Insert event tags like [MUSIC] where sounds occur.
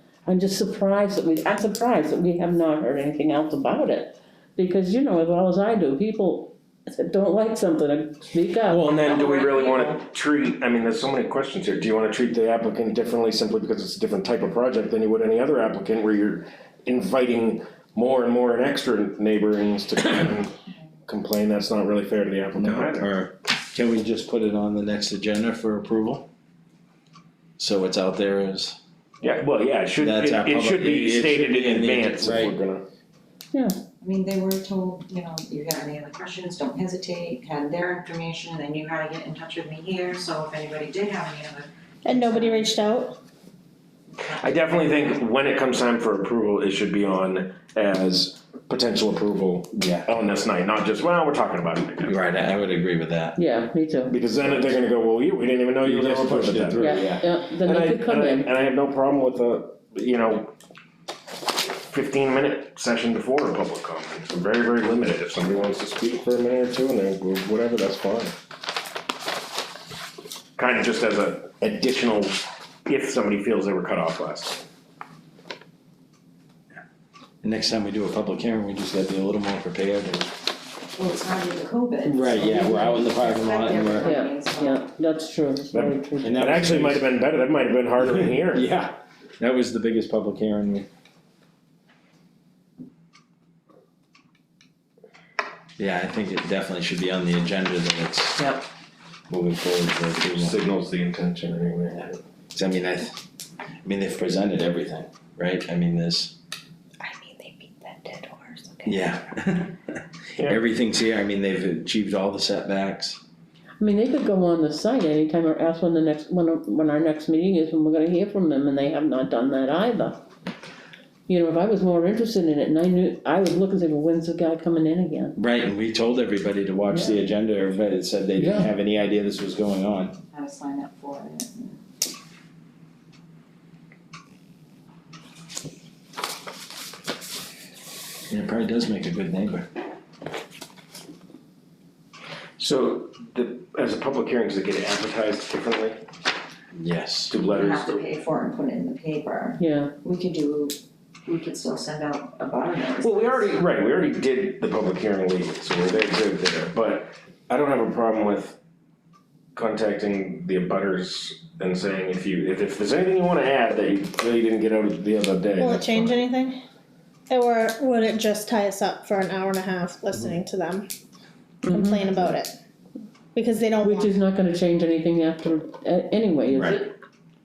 I'm just surprised that we, I'm surprised that we have not heard anything else about it, because you know as well as I do, people that don't like something, speak up. well, and then do we really wanna treat, I mean, there's so many questions here, do you wanna treat the applicant differently simply because it's a different type of project than you would any other applicant where you're inviting more and more and extra neighborings to come and complain, that's not really fair to the applicant either. or can we just put it on the next agenda for approval? So it's out there as, Yeah, well, yeah, it should, That's it our it should public- it- it be should stated be in in the- advance if we're right. gonna, I mean, they were told, you know, if you have any other questions, don't hesitate, had their information, they knew how to get in touch with me here, so if anybody did have any other. And nobody reached out? I definitely think when it comes time for approval, it should be on as potential approval yeah, on this night, not just, well, we're talking about it again. right, I would agree with that. Yeah, me too, Because then they're gonna go, well, you, we didn't even know you were gonna approve it then. yeah, yeah, then they could come And I, and I, in, and I have no problem with a, you know, fifteen minute session before a public comment, It's very, very limited, if somebody wants to speak for a minute or two and then go- whatever, that's fine. Kind of just as a additional, if somebody feels they were cut off last time. Next time we do a public hearing, we just gotta be a little more prepared and. Well, it's not even COVID. Right, yeah, we're out in the parking lot and we're- yeah, that's true, that's very true. and that That was- actually might have been better, that might have been harder in [LAUGHS] here. Yeah, that was the biggest public hearing we. Yeah, I think it definitely should be on the agenda that it's. Yep. Moving forward for approval, Signals the intention anyway. 'Cause I mean, I, th- I mean, they've presented everything, right, I mean, this, I mean, they beat that dead horse, okay? yeah. Yeah. [LAUGHS] Everything's here, I mean, they've achieved all the setbacks, I mean, they could go on the site anytime or ask when the next, when, when our next meeting is, when we're gonna hear from them, and they have not done that either. You know, if I was more interested in it and I knew, I would look and say, well, when's the guy coming in again? right, and we told everybody to watch the agenda, everybody said they didn't Yeah. have any idea this was going on. How to sign up for it. Yeah, It probably does make a good neighbor. So the, as a public hearing, does it get advertised differently? Yes. Do You letters? have to pay for it and put it in the paper, Yeah, we could do, we could still send out a butter notice. Well, we already, right, we already did the public hearing legally, so we're there, good there, but I don't have a problem with contacting the abutters and saying if you, if, if there's anything you wanna add that you really didn't get out the other day. Will it that's change fine. anything? Or would it just tie us up for an hour and a half listening to them Mm-hmm. complain about it? Because they don't which want, is not gonna change anything after, uh, anyway, is it?